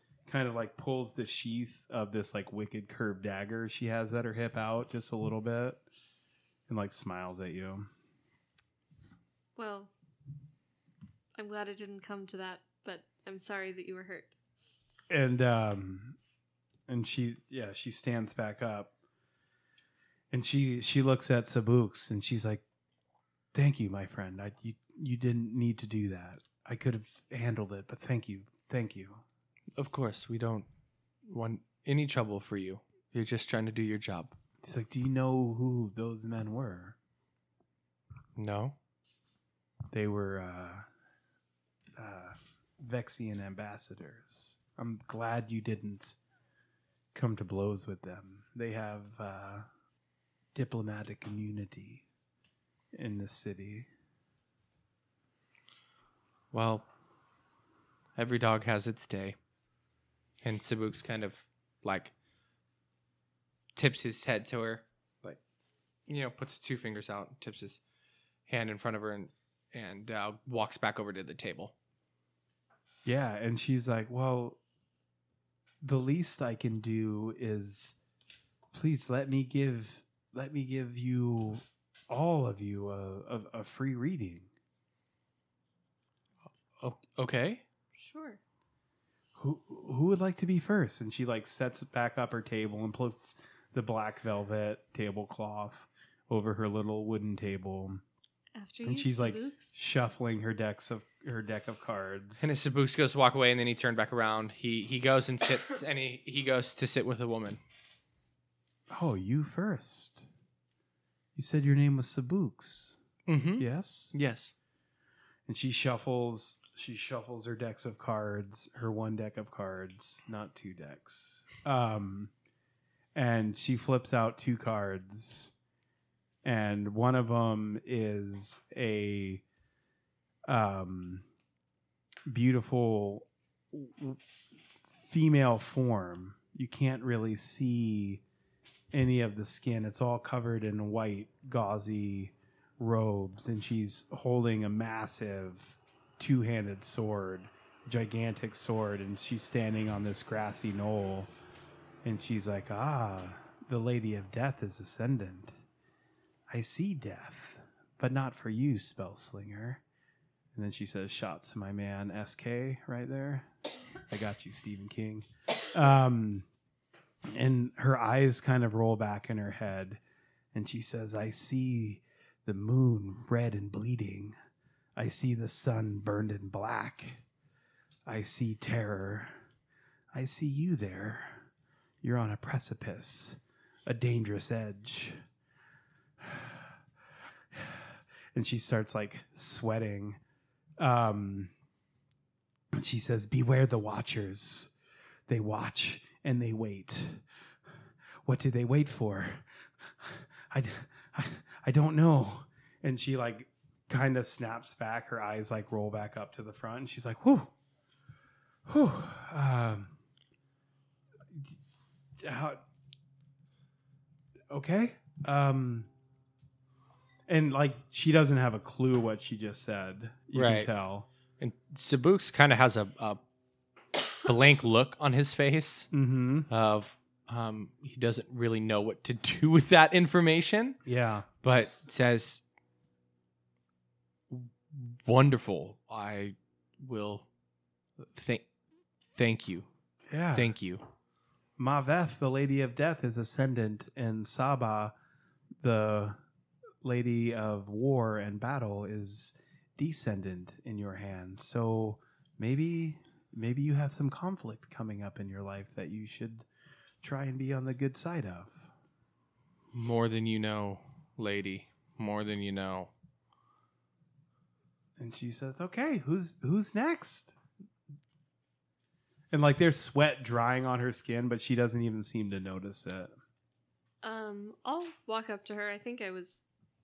kind of like pulls the sheath of this like wicked curved dagger she has at her hip out just a little bit and like smiles at you. Well I'm glad it didn't come to that, but I'm sorry that you were hurt. And um and she yeah, she stands back up. And she she looks at Sabuks and she's like, "Thank you, my friend. I you you didn't need to do that. I could have handled it, but thank you. Thank you." Of course, we don't want any trouble for you. You're just trying to do your job. She's like, "Do you know who those men were?" No? they were uh, uh, Vexian ambassadors. I'm glad you didn't come to blows with them. They have uh, diplomatic immunity in the city. Well, every dog has its day. And Sabuks kind of like tips his head to her, like you know, puts his two fingers out, tips his hand in front of her, and and uh, walks back over to the table. Yeah, and she's like, "Well, the least I can do is please let me give let me give you all of you a, a, a free reading." Oh, okay. Sure. who who would like to be first? And she like sets back up her table and puts the black velvet tablecloth over her little wooden table, After and you she's like spooks. shuffling her decks of her deck of cards. And as Sabuks goes to walk away, and then he turned back around. He he goes and sits, and he he goes to sit with a woman. oh, you first. You said your name was Sabuks, Mm-hmm. yes? Yes. And she shuffles. She shuffles her decks of cards, her one deck of cards, not two decks. Um, and she flips out two cards, and one of them is a um, beautiful female form. You can't really see any of the skin. It's all covered in white, gauzy robes, and she's holding a massive two handed sword, gigantic sword, and she's standing on this grassy knoll. And she's like, Ah, the Lady of Death is ascendant. I see death, but not for you, Spellslinger. And then she says, Shots to my man SK right there. I got you, Stephen King. Um, and her eyes kind of roll back in her head. And she says, I see the moon red and bleeding. I see the sun burned in black. I see terror. I see you there. You're on a precipice, a dangerous edge. And she starts like sweating. Um, and she says, Beware the watchers. They watch and they wait. What do they wait for? I, d- I, I don't know. And she like kind of snaps back. Her eyes like roll back up to the front. And she's like, whew, whew. Um, d- how, okay. Um, and like she doesn't have a clue what she just said. You Right. can tell. And Sabuks kind of has a, a blank look on his face Mm-hmm. of um, he doesn't really know what to do with that information, Yeah. but says, "Wonderful. I will thank thank you. Yeah. Thank you." Maveth, the Lady of Death, is ascendant, and Saba, the Lady of War and Battle, is descendant in your hand. So maybe, maybe you have some conflict coming up in your life that you should try and be on the good side of. More than you know, lady. More than you know. And she says, "Okay, who's who's next?" And like there's sweat drying on her skin, but she doesn't even seem to notice it. Um, I'll walk up to her. I think I was